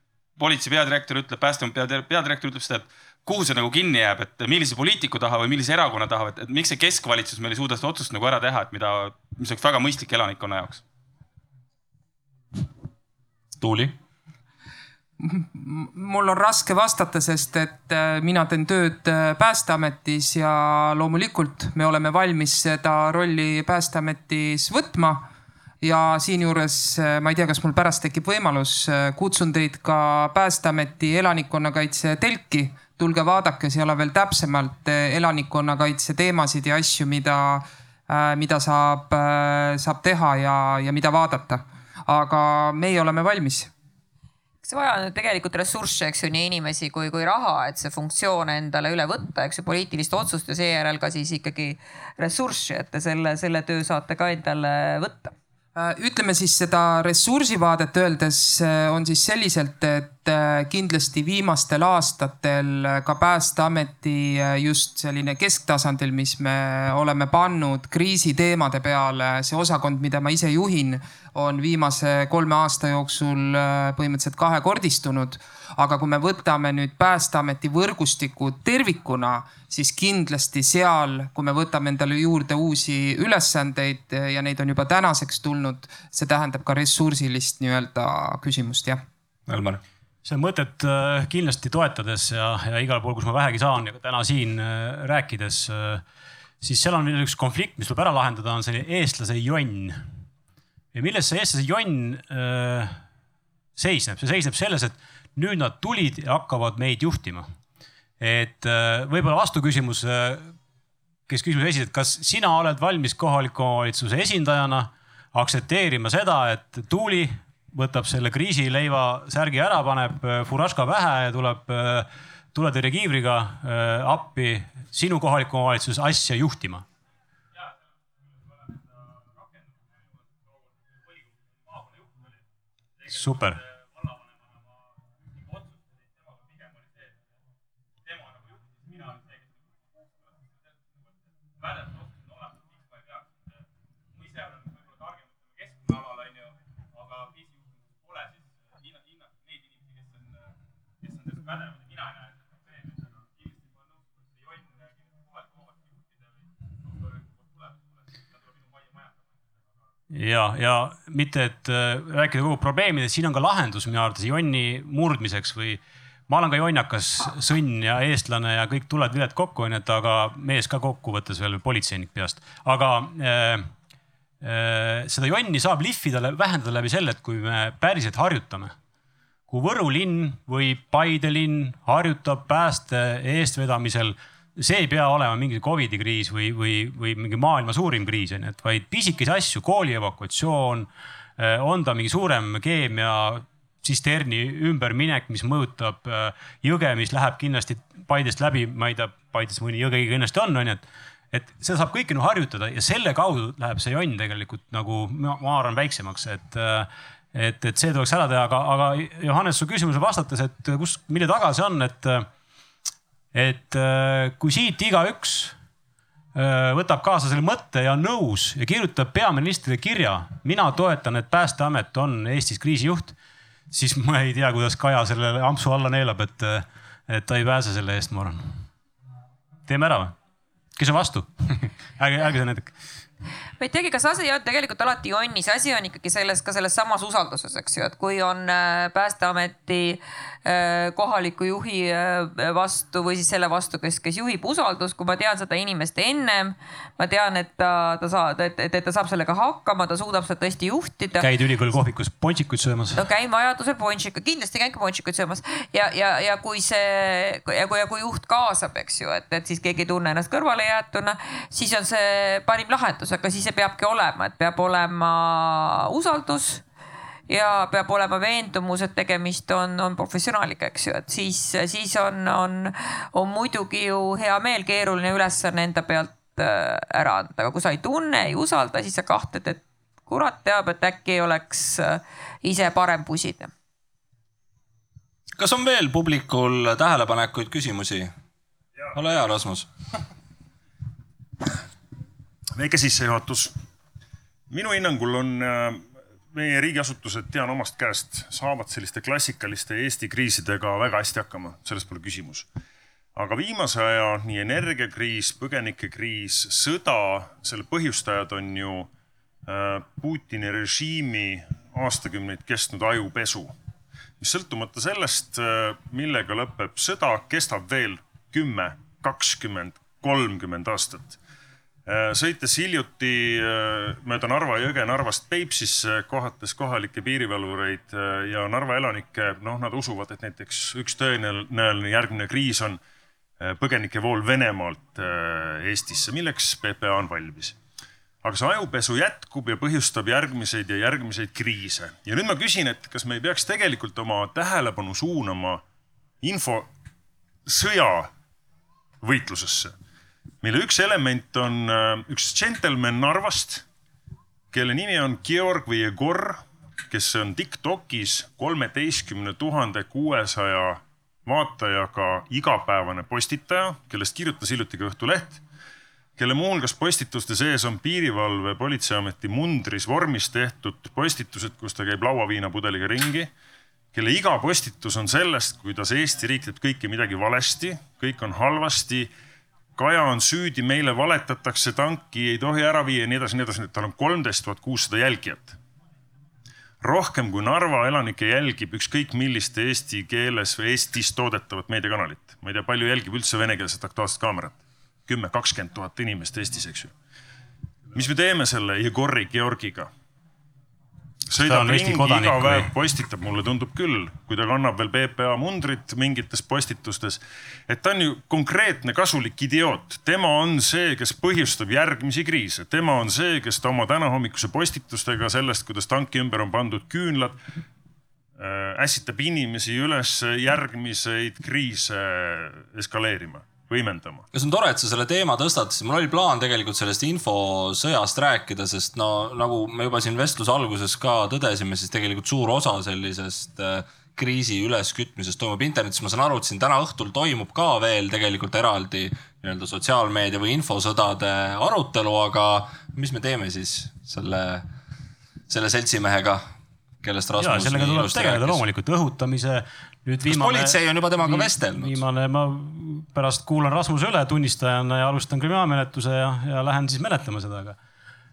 politsei peadirektor ütleb, Päästeameti peadirektor ütleb seda, et kuhu see nagu kinni jääb, et millise poliitiku taha või millise erakonna taha, et, miks see keskvalitsus meil ei suuda seda otsust nagu ära teha, et mida, mis oleks väga mõistlik elanikkonna jaoks. Tuuli mul on raske vastata, sest et äh, mina teen tööd äh, Päästeametis ja loomulikult me oleme valmis seda rolli Päästeametis võtma. ja siinjuures äh, ma ei tea, kas mul pärast tekib võimalus, kutsun teid ka Päästeameti elanikkonnakaitse telki. tulge vaadake, seal on veel täpsemalt elanikkonnakaitse teemasid ja asju, mida, mida saab, saab teha ja, ja mida vaadata. aga meie oleme valmis see vaja on tegelikult ressursse, eks ju, nii inimesi kui, kui raha, et see funktsioon endale üle võtta, eks ju, poliitilist otsust ja seejärel ka siis ikkagi ressurssi, et te selle, selle töö saate ka endale võtta ütleme siis seda ressursivaadet öeldes äh, on siis selliselt, et äh, kindlasti viimastel aastatel ka Päästeameti just selline kesktasandil, mis me oleme pannud kriisiteemade peale, see osakond, mida ma ise juhin, on viimase kolme aasta jooksul põhimõtteliselt kahekordistunud aga kui me võtame nüüd Päästeameti võrgustiku tervikuna, siis kindlasti seal, kui me võtame endale juurde uusi ülesandeid ja neid on juba tänaseks tulnud, see tähendab ka ressursilist nii-öelda küsimust, jah. Elmar seda mõtet äh, kindlasti toetades ja, ja igal pool, kus ma vähegi saan ja ka täna siin äh, rääkides, siis seal on veel üks konflikt, mis tuleb ära lahendada, on selline eestlase jonn. ja milles see eestlase jonn äh, seisneb, see seisneb selles, et nüüd nad tulid ja hakkavad meid juhtima. et äh, võib-olla vastuküsimus, äh, kes küsimuse esitas, kas sina oled valmis kohaliku omavalitsuse esindajana aktsepteerima seda, et Tuuli võtab selle kriisileiva särgi ära, paneb äh, furaška pähe ja tuleb tuletõrjekiivriga appi sinu kohaliku omavalitsuse asja juhtima? Super. Ja, ja mitte, et äh, rääkida kogu probleemidest, siin on ka lahendus minu arvates jonni murdmiseks või ma olen ka jonnakas sõnn ja eestlane ja kõik tuled-viled kokku, onju, et aga mees ka kokkuvõttes veel politseinik peast, aga äh, äh, seda jonni saab lihvida, vähendada läbi selle, et kui me päriselt harjutame. kui Võru linn või Paide linn harjutab pääste eestvedamisel see ei pea olema mingi Covidi kriis või, või, või mingi maailma suurim kriis on ju, et vaid pisikesi asju, kooli evakuatsioon. on ta mingi suurem keemia tsisterni ümberminek, mis mõjutab jõge, mis läheb kindlasti Paidest läbi, ma ei tea, Paides mõni jõge kindlasti on, on ju, et et seda saab kõike nagu harjutada ja selle kaudu läheb see jonn tegelikult nagu ma, arvan väiksemaks, et et, et see tuleks ära teha, aga, aga Johannes, su küsimusele vastates, et kus, mille taga see on, et et äh, kui siit igaüks äh, võtab kaasa selle mõtte ja on nõus ja kirjutab peaministrile kirja, mina toetan, et Päästeamet on Eestis kriisijuht, siis ma ei tea, kuidas Kaja selle ampsu alla neelab, et, et ta ei pääse selle eest, ma arvan. teeme ära või? kes on vastu ärge, ärge see näidake ma ei teagi, kas asi on tegelikult alati jonnis, asi on ikkagi selles, ka selles samas usalduses, eks ju, et kui on äh, Päästeameti äh, kohaliku juhi äh, vastu või siis selle vastu, kes, kes juhib usaldus, kui ma tean seda inimest ennem. ma tean, et ta, ta saab, et, et, et ta saab sellega hakkama, ta suudab seda tõesti juhtida. käid ülikooli kohvikus ponšikuid söömas? no käin vajadusel ponšiku, kindlasti käin ka ponšikuid söömas ja, ja, ja kui see ja kui, ja kui juht kaasab, eks ju, et, et siis keegi ei tunne ennast kõrvalejäetuna, siis on see parim lahendus aga siis see peabki olema, et peab olema usaldus ja peab olema veendumus, et tegemist on, on professionaaliga, eks ju, et siis, siis on, on, on muidugi ju hea meel keeruline ülesanne enda pealt äh, ära anda, aga kui sa ei tunne, ei usalda, siis sa kahtled, et kurat teab, et äkki ei oleks äh, ise parem pusida. kas on veel publikul tähelepanekuid, küsimusi? ole hea, Rasmus väike sissejuhatus. minu hinnangul on äh, meie riigiasutused, tean omast käest, saavad selliste klassikaliste Eesti kriisidega väga hästi hakkama, selles pole küsimus. aga viimase aja nii energiakriis, põgenikekriis, sõda, selle põhjustajad on ju äh, Putini režiimi aastakümneid kestnud ajupesu, mis sõltumata sellest, äh, millega lõpeb sõda, kestab veel kümme, kakskümmend, kolmkümmend aastat sõites hiljuti äh, mööda Narva jõge Narvast Peipsisse, kohates kohalikke piirivalvureid äh, ja Narva elanikke, noh, nad usuvad, et näiteks üks tõenäoline järgmine kriis on põgenikevool Venemaalt Eestisse, milleks PPA on valmis. aga see ajupesu jätkub ja põhjustab järgmiseid ja järgmiseid kriise ja nüüd ma küsin, et kas me ei peaks tegelikult oma tähelepanu suunama infosõja võitlusesse mille üks element on äh, üks džentelmen Narvast, kelle nimi on Georg või Jegor, kes on Tiktokis kolmeteistkümne tuhande kuuesaja vaatajaga igapäevane postitaja, kellest kirjutas hiljuti ka Õhtuleht, kelle muuhulgas postituste sees on piirivalve politseiameti mundris vormis tehtud postitused, kus ta käib lauaviinapudeliga ringi kelle iga postitus on sellest, kuidas Eesti riik teeb kõike midagi valesti, kõik on halvasti Kaja on süüdi, meile valetatakse, tanki ei tohi ära viia ja nii edasi, nii edasi, tal on kolmteist tuhat kuussada jälgijat. rohkem kui Narva elanikke jälgib ükskõik millist eesti keeles või Eestis toodetavat meediakanalit. ma ei tea, palju jälgib üldse venekeelset Aktuaalset Kaamerat. kümme, kakskümmend tuhat inimest Eestis, eks ju. mis me teeme selle Jegori Georgiga? Sõidab ringi iga päev, postitab, mulle tundub küll, kui ta kannab veel PPA mundrit mingites postitustes. et ta on ju konkreetne kasulik idioot, tema on see, kes põhjustab järgmisi kriise, tema on see, kes ta oma tänahommikuse postitustega sellest, kuidas tanki ümber on pandud küünlad äh,, ässitab inimesi üles järgmiseid kriise eskaleerima võimendama. ja see on tore, et sa selle teema tõstatasid, mul oli plaan tegelikult sellest infosõjast rääkida, sest no nagu me juba siin vestluse alguses ka tõdesime, siis tegelikult suur osa sellisest äh, kriisi üleskütmisest toimub internetis, ma saan aru, et siin täna õhtul toimub ka veel tegelikult eraldi nii-öelda sotsiaalmeedia või infosõdade arutelu, aga mis me teeme siis selle, selle seltsimehega, kellest Rasmus sellega tuleb tegeleda loomulikult õhutamise. nüüd kas viimane. politsei on juba temaga vestelnud? viimane, ma pärast kuulan Rasmuse üle tunnistajana ja alustan kriminaalmenetluse ja, ja lähen siis menetlema seda, aga.